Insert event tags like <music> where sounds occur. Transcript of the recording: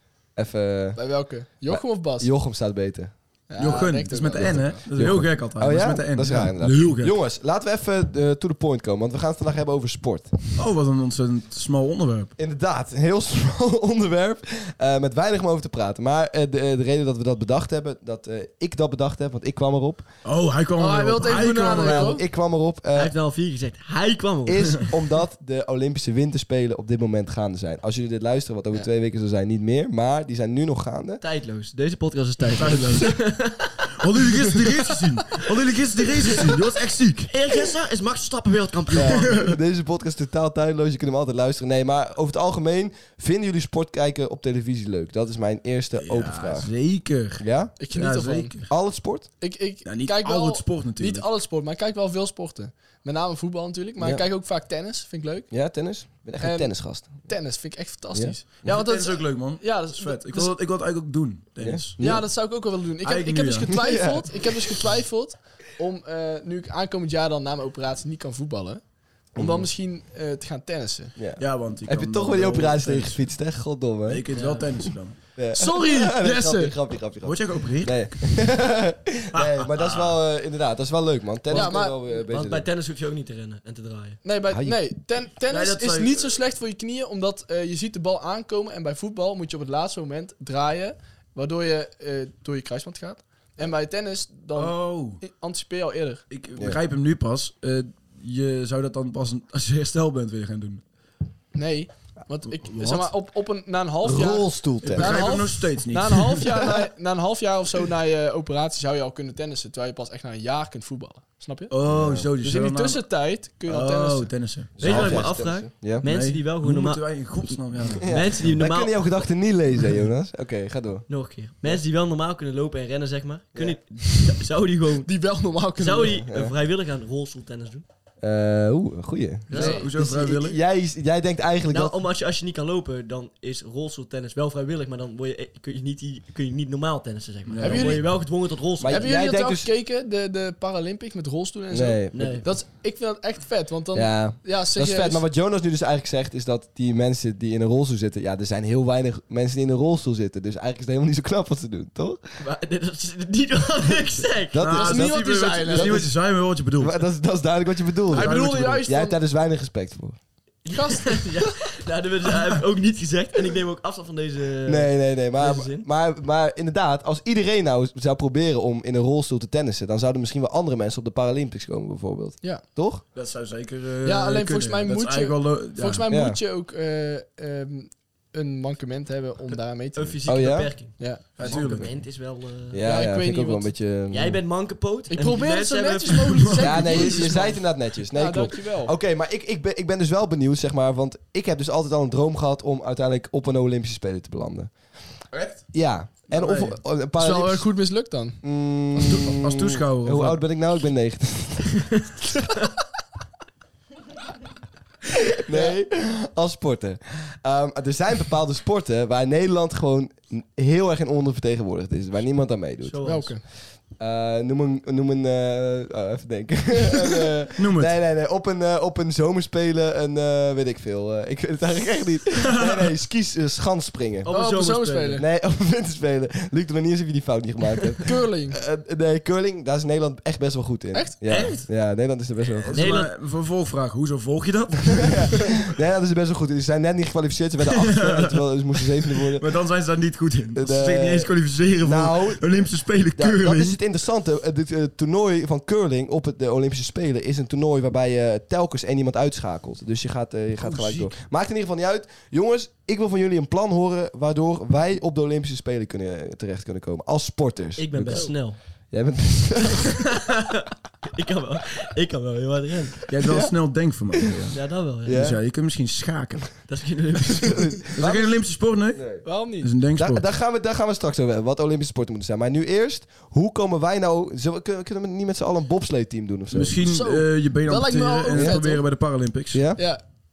Even... Bij welke? Jochem of Bas? Jochem staat beter. Jochun, denk dat is ik met de wel. N, hè? Dat is heel Jochun. gek altijd. Oh ja? Dat is met de N. Dat is raar Ja, inderdaad. Heel gek. Jongens, laten we even eh, to the point komen, want we gaan het vandaag hebben over sport. Oh, wat een ontzettend smal onderwerp. Inderdaad, een heel <laughs> smal onderwerp eh, met weinig om over te praten. Maar eh, de, de reden dat we dat bedacht hebben, dat eh, ik dat bedacht heb, want ik kwam erop. Oh, hij kwam Oh, hij erop. wil het even kwam benadrukken, erop. hoor. Ik kwam erop. eh, Hij heeft al vier gezegd. Hij kwam op. is omdat de Olympische Winterspelen op dit moment gaande zijn. Als jullie dit luisteren, wat over twee weken zal zijn, niet meer. Maar die zijn nu nog <laughs> gaande. <laughs> Tijdloos. Deze podcast is tijdloos. <laughs> Tijdloos. Hadden jullie gisteren de race gezien? Hadden jullie gisteren de race gezien? Dat was echt ziek. Eergisteren is Max Stappen wereldkampioen. <laughs> Deze podcast is totaal tijdloos. Je kunt hem altijd luisteren. Nee, maar over het algemeen vinden jullie sport kijken op televisie leuk? Dat is mijn eerste open vraag. Zeker. Ja? Ik Ja, geniet ervan. zeker. Al het sport? Ik, ik Ja, niet kijk al wel, het sport natuurlijk. Niet al het sport, maar ik kijk wel veel sporten. Met name voetbal natuurlijk, maar Ja. ik kijk ook vaak tennis, vind ik leuk. Ja, tennis? Ik ben echt een Ehm, tennisgast. Tennis vind ik echt fantastisch. Ja, Ja, want dat is dat, ook leuk, man. ja, dat is vet. Ik dat wil dat, ik wil dat eigenlijk ook doen, tennis. Ja, dat zou ik ook wel willen doen. Ik heb, ik heb Eigenlijk dus nu, getwijfeld, ik heb dus getwijfeld om, eh, nu ik aankomend jaar dan na mijn operatie niet kan voetballen, om dan misschien eh, te gaan tennissen. Ja. Ja, eh, want Heb je toch wel die operatie tegen gefietst, hè? Goddomme. Nee, je kunt wel tennissen dan. <laughs> Sorry, nee, Jesse! grapje, eh, grapje, grapje, Word grapje. jij geopereerd? Nee. nee, <laughs> maar dat is wel, eh, inderdaad, dat is wel leuk, man. Tennis Ja, kun je maar- wel eh, beter Want bij doen. tennis hoef je ook niet te rennen en te draaien. Nee, Ah, bij, je- nee ten- Nee, tennis dat is zou je- niet zo slecht voor je knieën, omdat eh, je ziet de bal aankomen. En bij voetbal moet je op het laatste moment draaien, waardoor je eh, door je kruisband gaat. En bij tennis, dan Oh, i- anticipeer je al eerder. ik begrijp hem nu pas. Eh, je zou dat dan pas een- <laughs> als je herstel bent weer gaan doen. Nee, want ik, Wat? zeg maar, op, op een, na een half jaar... Ik Rolstoeltennis. een begrijp hem half- nog steeds niet. Na een, <laughs> half jaar, na, na een half jaar of zo na je operatie zou je al kunnen tennissen. Terwijl je pas echt na een jaar kunt voetballen. Snap je? Oh, zo. Dus dus in die tussentijd kun je al Oh, tennissen. tennissen. Weet je wat ik me Halfjaars afvraag? tennissen. dus, Ja. Mensen Nee, die wel Hoe gewoon normaal... moeten wij in godsnaam... Ja. Mensen Wij die normaal... kunnen jouw gedachten niet lezen, Jonas. <laughs> Oké, ga door. Nog een keer. Mensen die wel normaal kunnen lopen en rennen, zeg maar. Kunnen, z- <laughs> Zou die gewoon... Die wel normaal kunnen Zou die eh, vrijwillig aan rolstoeltennis doen? Eh, Oeh, goeie. Hoezo- Hoezo vrijwillig? dus Jij, jij denkt eigenlijk Nou, dat... om als, je, als je niet kan lopen, dan is rolstoeltennis wel vrijwillig, maar dan word je, eh, kun, je niet, die- kun je niet normaal tennissen, zeg maar. Nee. Dan word je Hebben wel gedwongen tot rolstoel. Maar Hebben jij jullie dat denkt al dus- gekeken? De, de Paralympics met rolstoelen en Nee. zo? Nee. Dat is, ik vind dat echt vet, want dan... Ja, Ja, dat is serieus. vet. Maar wat Jonas nu dus eigenlijk zegt, is dat die mensen die in een rolstoel zitten... Ja, er zijn heel weinig mensen die in een rolstoel zitten. Dus eigenlijk is het helemaal niet zo knap wat ze doen, toch? Maar <laughs> dit is niet wat ik zeg. Dat, Ah, is, niet wat hij zei, Dat hè? is niet Dat wat je zei, maar wat je bedoelt. maar dat, is, dat is duidelijk wat je bedoelt. Hij Ja, bedoelde dat bedoel juist Jij van... hebt daar dus weinig respect voor. Gast, <laughs> <laughs> ja, nou, dat heb ik ook niet gezegd. En ik neem ook afstand van deze... eh, Nee, nee, nee. Maar, deze zin. maar, maar inderdaad, als iedereen nou zou proberen om in een rolstoel te tennissen... dan zouden misschien wel andere mensen op de Paralympics komen, bijvoorbeeld. Ja. Toch? Dat zou zeker. eh, Ja, alleen kunnen. volgens mij Dat is moet je- eigenlijk wel lo- ja. volgens mij Ja. moet je ook eh, ehm, een mankement hebben om daar aan mee te Een doen. fysieke Oh, ja? beperking. Ja. Ja, tuurlijk. Mankement is wel... eh, Ja, Ja, ik ja, weet vind ik ook niet wel een wat- beetje... hmm. Jij bent mankenpoot. Ik en probeer die het zo mensen netjes hebben- <laughs> mogelijk Ja, te zeggen. nee, je, je Jezus, zei man. het inderdaad netjes. Nee, Ja, klopt. dankjewel. Oké, maar ik, ik, ben, ik ben dus wel benieuwd, zeg maar. Want ik heb dus altijd al een droom gehad om uiteindelijk op een Olympische Spelen te belanden. Echt? Ja. En of, Nee. of- een Het is wel Paralympische- eh, goed mislukt dan. Mm, to- als toeschouwer, of Hoe wat? oud ben ik nou? Ik ben 90. nee, als sporter. Ehm, er zijn bepaalde sporten waar Nederland gewoon heel erg in ondervertegenwoordigd is. Waar niemand aan meedoet. Zoals- Welke? Eh, noem een... Noem een eh, oh, even denken. Een, eh, Noem het. Nee, nee, nee. Op een, eh, op een zomerspelen, een eh, weet ik veel. eh, ik weet het eigenlijk echt niet. Nee, nee, skis, eh, schansspringen. Op Oh, een op een zomerspelen. zomerspelen. Nee, op een winterspelen. Luc, de manier is of je die fout niet gemaakt hebt. Curling. Eh, nee, curling, daar is Nederland echt best wel goed in. Echt? Ja, ja Nederland is er best wel goed in. Nee, Nederland- maar een vervolgvraag. Hoezo volg je dat? Nederland is er best wel goed in. Ze zijn net niet gekwalificeerd, ze werden achter. en terwijl ze moesten zevende worden. maar dan zijn ze daar niet goed in. Ze De- zich niet eens kwalificeren Nou, voor Olympische Spelen Ja, curling. dat is het interessante. Het, eh, toernooi van curling op het, de Olympische Spelen is een toernooi waarbij je telkens één iemand uitschakelt. Dus je gaat, eh, je gaat Oh, gelijk ziek. door. Maakt in ieder geval niet uit. Jongens, ik wil van jullie een plan horen waardoor wij op de Olympische Spelen kunnen, eh, terecht kunnen komen. Als sporters. Ik ben Lucas. best snel. Jij bent Ik kan wel, ik kan wel heel hard rennen. Jij hebt wel snel denkvermogen. Ja. Ja, dat wel. Ja. Ja. Dus ja, je kunt misschien schaken. Dat is geen <laughs> Olympische sport. Dat is ook geen Olympische sport, nee? Waarom Dat is niet? een Daar, denksport. daar, gaan we, daar gaan we straks over hebben, wat Olympische sporten moeten zijn. Maar nu eerst, hoe komen wij nou... zullen we- kunnen, kunnen we niet met z'n allen een bobsleeteam doen of zo? Misschien Zo. eh, je benen Dat lijkt me amputeren wel en vet, proberen hoor. bij de Paralympics. Ja? Ja.